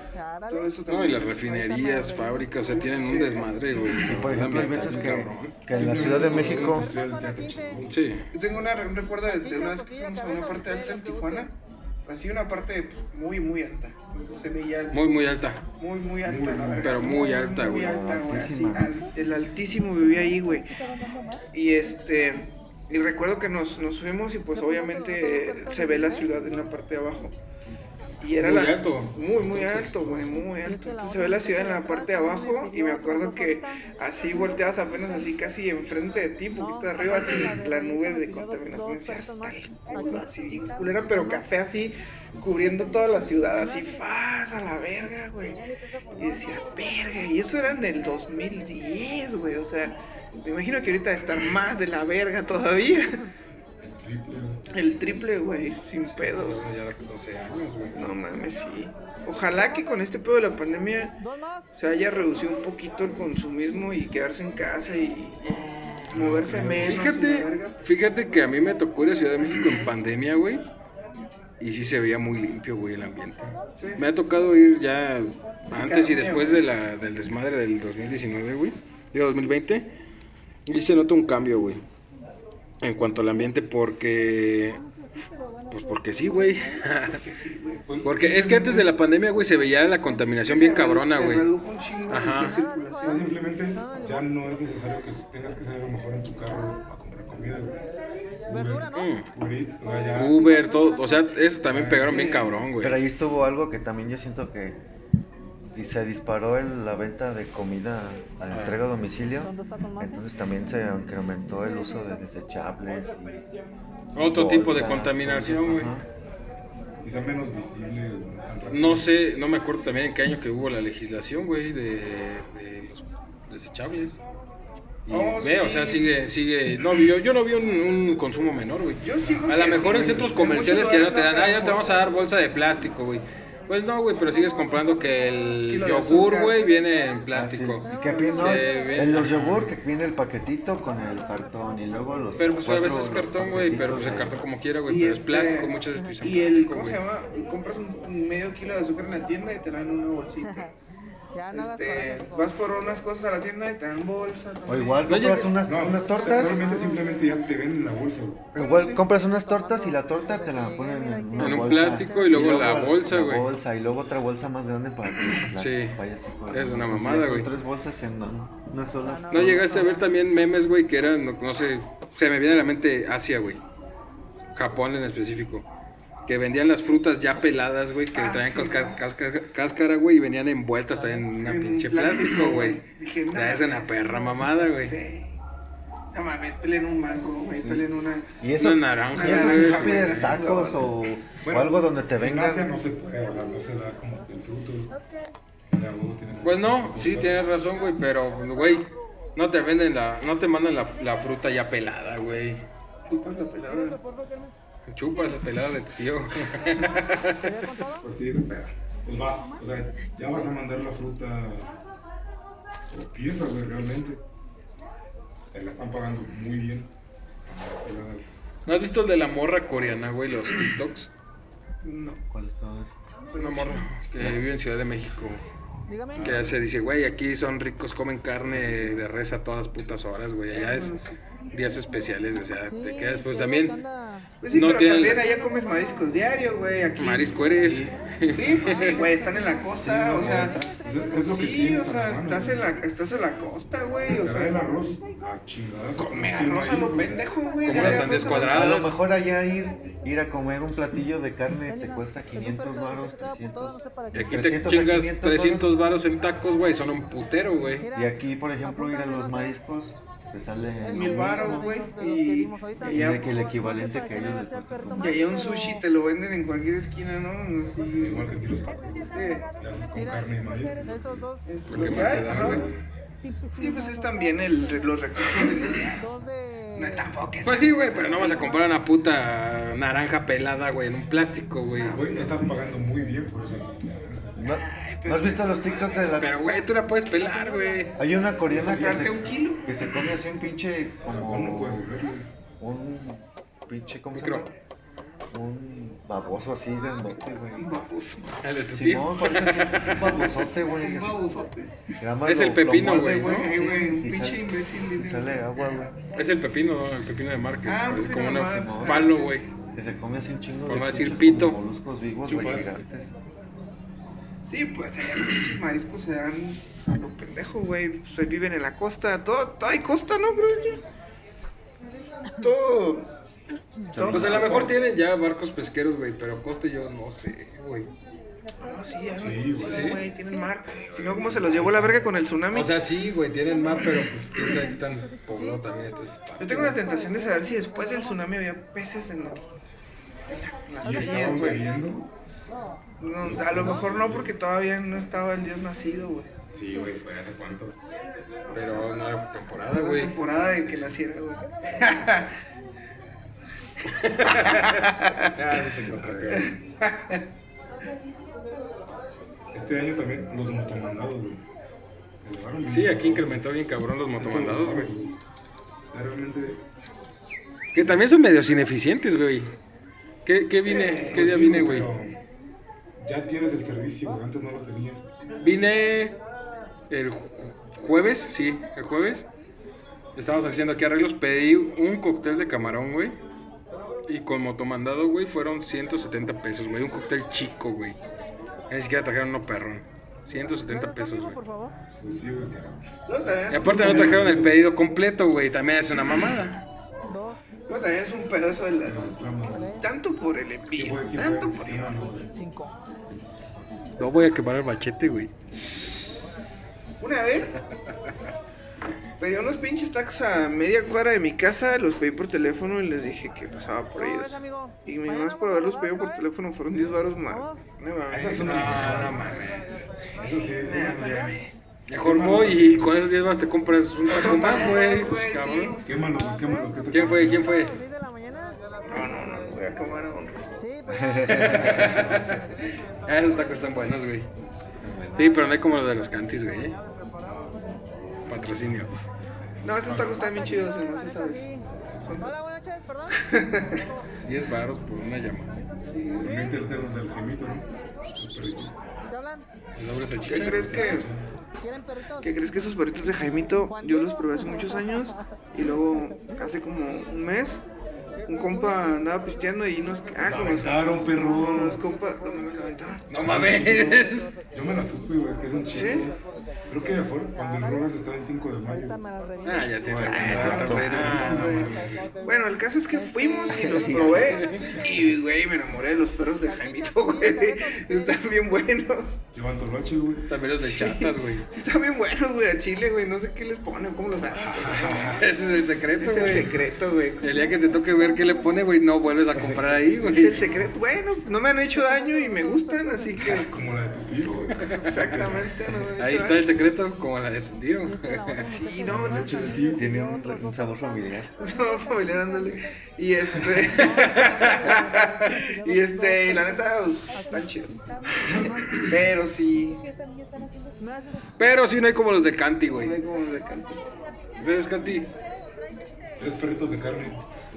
Jara, Todo eso No, y también. las es- refinerías, fábricas, o sea, tienen un desmadre, güey. Por ejemplo, hay veces que, Cabrón. que en la Ciudad de México, Sí, el teatro chingón. Sí. Yo tengo una, un recuerdo de, de una vez que fuimos a una parte alta en Tijuana, así una parte pues, muy, muy alta. Entonces se veía el- Muy, muy alta. Muy, muy alta, la verdad. Pero muy alta, Muy güey. alta, güey. así, Altísima. al- el altísimo vivía ahí, güey. Y este. Y recuerdo que nos, nos subimos y pues obviamente eh, se ve la ciudad en la parte de abajo. Y era Muy la- alto. pues, Muy, muy alto, güey, muy alto. Entonces se ve la ciudad en la parte de abajo y me acuerdo que así volteabas apenas así casi enfrente de ti, poquito de arriba, así la nube de contaminación así hasta el culo, así bien culera, pero café así cubriendo toda la ciudad, así faz a la verga, güey. Y decías, verga, y eso era en el 2010, güey, o sea, me imagino que ahorita estar más de la verga todavía. Triple. El triple, güey, sin pedos. Ya de 12 años, güey. No mames, sí. Ojalá que con este pedo de la pandemia Dos más. se haya reducido un poquito el consumismo y quedarse en casa y moverse menos. y la Fíjate, verga. fíjate que a mí me tocó ir a Ciudad de México en pandemia, güey. Y sí se veía muy limpio, güey, el ambiente. Sí. Me ha tocado ir ya antes y cada después de la, del desmadre del 2019, güey. Digo, 2020. Y se nota un cambio, güey. En cuanto al ambiente, porque... Pues porque sí, güey. Pues, sí, porque es que antes de la pandemia, güey, se veía la contaminación bien Se cabrona, redu- se güey. redujo un chingo Ajá. la circulación. O sea, simplemente ya no es necesario que tengas que salir a lo mejor en tu carro a comprar comida, güey. Verdura, ¿no? Mm. Uber Eats, o sea, ya- Uber, todo. O sea, eso también pegaron bien Ah, Sí. cabrón, güey. pero ahí estuvo algo que también yo siento que di- se disparó el- la venta de comida a Ah. la entrega a domicilio. Son dos tacos más. ¿eh? Entonces también se incrementó el uso de desechables. y Otro tipo de bolsas, contaminación, güey. ajá. Quizá menos visible, güey, tan rápido. No sé, no me acuerdo también en qué año que hubo la legislación, güey, de, de los desechables. Y Oh, ve, sí. o sea, sigue, sigue. No, yo, yo no vi un, un consumo menor, güey. Yo sigo A lo que mejor sí, en centros güey. comerciales que En ya muchos no te dan, lugares ah, ya te vamos a bolsa". dar bolsa de plástico, güey. Pues no, güey, pero sigues comprando que el Kilo de yogur, azúcar. güey, viene en plástico. Ah, sí. Y que viene, no, Que viene- en los yogur que viene el paquetito con el cartón y luego los. Pero pues a cuatro- veces es los cartón, güey, pero pues el paquetitos cartón de- como quiera, güey, Y pero es este- plástico, muchas veces usan Y el, plástico, ¿cómo se güey. llama? Compras un medio kilo de azúcar en la tienda y te dan una bolsita. Ya nada Este, más vas por unas cosas a la tienda y te dan bolsa. O también. igual No compras llegué- unas, No, unas O sea, tortas. normalmente simplemente ya te venden la bolsa, güey. Igual compras unas tortas y la torta te la ponen en, una En un bolsa. plástico y luego la bolsa, la güey. bolsa, y luego otra bolsa más grande para que la Sí, vayas y juegues. es una Entonces, mamada, son güey. tres bolsas en una, una sola. No llegaste a ver también memes, güey, que eran, no, no sé, se me viene a la mente Asia, güey. Japón en específico. Que vendían las frutas ya peladas, güey, que Ah, traían sí, casca- güey. casca- cáscara, güey, y venían envueltas también en una En pinche plástico, güey. Dije, no Ya es una mames. perra mamada, güey. Sí. No mames, pelen un mango, güey, pelen una. Y eso, Una naranja, y eso güey, sí güey, pides güey. sacos o, Bueno, o algo donde te En Asia vengan. no se puede, o sea, no se da como que el fruto. Mira, huevo, tiene que- Pues no, sí, tienes razón, güey, pero, güey, no te venden la, no te mandan la, la fruta ya pelada, güey. Tú con la Este, pelada. Chupa esa pelada de tu tío. Pues sí, pero, pues va, o sea, ya vas a mandar la fruta o pieza, güey, realmente. Te la están pagando muy bien. O sea, Pues ¿No has visto el de la morra coreana, güey, los TikToks? No. ¿Cuál es todo eso? Una morra que vive en Ciudad de México, Dígame. que se dice, güey, aquí son ricos, comen carne de res a todas putas horas, güey, allá es días especiales, o sea, Sí, te quedas, pues sí, que también, anda- Pues sí, No pero tienen- también allá comes mariscos diario, güey. Aquí. marisco eres. Sí, pues sí, güey, están en la costa, o sea. o sea, es lo que Sí, o tienes. a la sea, mano, estás güey. en la, estás en la costa, Se güey, te o da el sea. arroz a chingadas. Come Tiene Arroz a maíz, lo güey. pendejo, güey. Como ya las había sandías puesto la- cuadradas. A lo mejor allá ir, ir a comer un platillo de carne te cuesta 500 baros, 300. Y aquí 300 te a chingas 500 300 varos en tacos, güey, son un putero, güey. Y aquí, por ejemplo, ir a los mariscos te sale... Mil baros, güey, y- y Y ya- de que el equivalente que ellos les cuesta como- Y allá un sushi te lo venden en cualquier esquina, ¿no? Así, Igual que aquí los tacos. güey. Sí. Le haces con carne y maíz. que- Estos dos. Es Lo que pues, lo que más te hay, da, pues, ¿no? güey. Sí, pues es también el, los recursos del lugar. Dos de. No, tampoco es- Pues sí, güey, pero no vas a comprar una puta naranja pelada, güey, en un plástico, güey. Ah, Güey, estás pagando muy bien por esa cantidad. ¿No, ¿no has visto los TikToks de la... Pero, güey, tú la puedes pelar, güey. Hay una coreana que Sacarte un se, kilo. que se come así un pinche como ¿Cómo no puedes hacerlo? un pinche ¿cómo se Micro. llama? Un baboso así grandote, güey. Un baboso. El de tu tío. Simón, parece así un babosote, güey. Un así. babosote. Que nada más Es el pepino, muerde, güey, ¿no? Sí, Eh, güey, un y pinche sale- imbécil, y dile. Sale agua, güey. Es el pepino, ¿no? el pepino de marca. Ah, un es pepino como de una marca. palo, güey. Que se come así un chingo Por no decir pinches pito. como moluscos vivos, güey, Chupas. gigantes. Sí, pues allá los pinches mariscos se dan a lo pendejo, güey. Se viven en la costa. Todo, todo hay costa, ¿no, bro? Ya. Todo. todo- Pues a lo mejor tienen ya barcos pesqueros, güey, pero coste yo no sé, güey. No, Ah, sí, ya, Sí, güey. güey. Sí, güey, tienen mar. Si no, ¿cómo se los llevó la verga con el tsunami? O sea, sí, güey, tienen mar, pero pues quién sabe qué tan poblado también este es. Yo tengo la tentación de saber si después del tsunami había peces en, en las Y calles, estaban güey. bebiendo. No, o sea, a lo mejor no, porque todavía no estaba el dios nacido, güey. Sí, güey, fue hace cuánto. Pero no era temporada, Era la Ah, güey. temporada de que naciera, güey. Ah, sí te encontré, peor. Este año también los motomandados, güey. Se elevaron bien. Sí, aquí incrementó bien cabrón los motomandados, güey. Ya Realmente. Que también son medios ineficientes, güey. ¿Qué, qué vine? ¿Qué pues día sí, vine, güey? pero Ya tienes el servicio, güey. Antes no lo tenías. Vine el ju- jueves, sí, el jueves. Estábamos haciendo aquí arreglos. Pedí un cóctel de camarón, güey. Y con motomandado, güey, fueron 170 pesos, güey. Un cóctel chico, güey. Ni siquiera trajeron uno perrón. 170 pesos, güey. Por favor. Pues sí, güey, pero- Luego también, Y es, aparte no trajeron el pedido completo, güey. También es una mamada. Dos. luego también es un pedazo de la... la madre. Tanto por el ¿Quién envío, fue? ¿Quién tanto fue? por No, el no, güey. Cinco. No voy a quemar el machete, güey. Una vez pedí unos pinches tacos a media cuadra de mi casa, los pedí por teléfono y les dije que pasaba por ¿Cómo ellos. ves, amigo? Y mi Mañana más por vamos a haberlos probar pedido otra por vez. teléfono fueron 10 baros más. Vamos. No mames. Esas son No, mamadas. no mames. Eso sí, eso ya es. Mejor voy y con esos 10 más te compras un taco más, güey. Güey, sí. Cabrón. Quémalo, güey, quémalo. ¿qué te- ¿Quién fue? ¿Quién ¿A fue? las seis de la mañana? No, no, no, voy a acabar a don Rafa. Sí, pues, Ah, esos tacos están buenos, güey. Sí, pero no hay como los de los cantis, güey. ¿eh? Patrocinio. No, esos tacos están bien chidos, además, ya ¿sabes? Son- Hola, buenas noches, perdón. 10 baros por una llamada. Sí. Realmente el termo del gemito, ¿no? Los perritos. ¿Te hablan? ¿El doble salchicha? ¿Qué crees que, ¿Quieren perritos? qué crees que esos perritos de Jaimito yo los probé hace muchos años y luego hace como un mes un compa andaba pisteando y nos ah, La con los, aventaron, con los perro. compas no me aventaron. ¡No mames! Yo me la supe, güey, que es un chingo. ¿Sí? Creo que afuera, cuando el Rogas estaba en 5 de mayo. Ahorita me las reviento. Ah, ya te Bueno, eh, te ah, tardé, ah, no, güey. mames, güey. Bueno, el caso es que fuimos y los probé y güey, me enamoré de los perros de Jaimito, güey. Están bien buenos. Llevan toloche, güey. También los de chatas, güey. Sí, están bien buenos, güey, a Chile, güey. No sé qué les ponen, cómo los hacen. Ah, Ese es el secreto, Es el güey. secreto, güey. El día que te toque ver qué le pone, güey, no vuelves a comprar ahí, güey. Es el secreto. Bueno, no me han hecho daño y me gustan, así que Como la de tu tío, güey. exactamente no me han Ahí hecho está el daño. secreto, como la de tu tío. Y es que la buena Sí, muchacha no, de no, raza, sí, ¿no? Tiene Yo un, otros un dos sabor personas. familiar. Somos familiar, ándale. Y este. y este, la neta, pues, están chidos. Pero sí. Me haces- Pero sí, no hay como los de Canti, No hay güey. como de canto. ¿Ves, Canti? Tres perritos de carne.